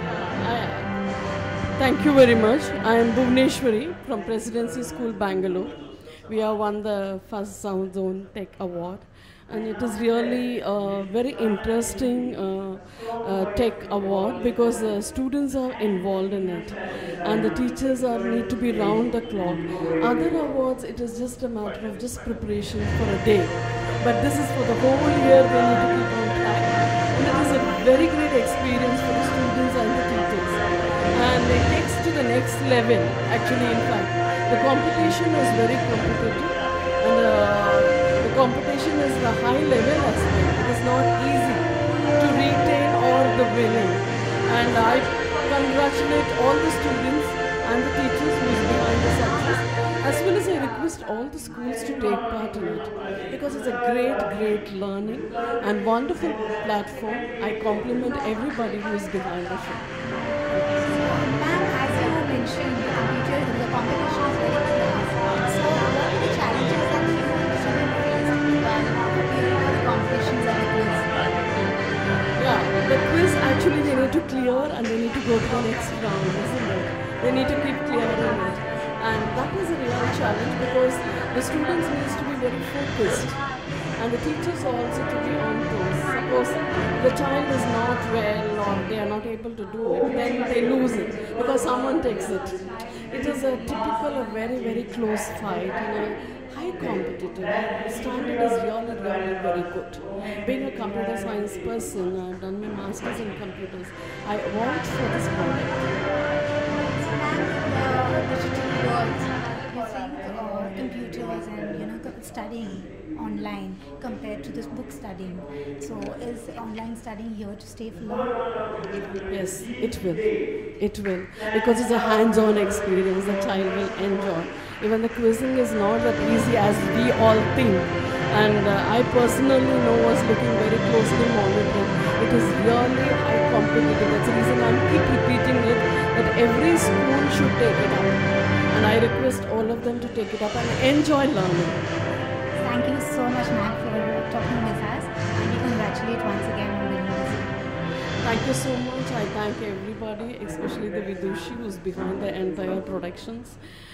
I- Thank you very much. I am Bhuvaneswari from Presidency School, Bangalore. We have won the first Sound Zone Tech Award, and it is really a very interesting uh, uh, tech award because the students are involved in it, and the teachers are need to be round the clock. Other awards, it is just a matter of just preparation for a day, but this is for the whole year. They need to keep on track, and it is a very great experience for the students and the teachers. And it takes to the next level actually in fact the competition is very competitive and uh, the competition is the high level as well it is not easy to retain all the winning. And i congratulate all the students and the teachers who is behind the success as well as i request all the schools to take part in it because it's a great great learning and wonderful platform. I compliment everybody who is behind the show. Ma'am, as you mentioned, go to the next round, isn't it? They need to keep clearing on it. And that was a real challenge because the students needs to be very focused and the teachers also to be on toes. Suppose the child is not well or they are not able to do it, then they lose it because someone takes it. It is a typical, a very, very close fight, and a high competitive. Standard is really, really very good. Being a computer science person, I've done my master's in computers. I vouch for this in the digital world, you uh, computers and you know studying online compared to this book studying. So is online studying here to stay for long? Yes, it will. It will. Because it's a hands on experience the child will enjoy. Even the quizzing is not that easy as we all think. And uh, I personally know was looking very closely monitoring. It is really high competitive. That's the reason I keep repeating it that every school should take it up. And I request all of them to take it up and enjoy learning. Thank you so much, ma'am, for talking with us, and we congratulate once again on winning this. Thank you so much. I thank everybody, especially the Vidushi who's behind the entire productions.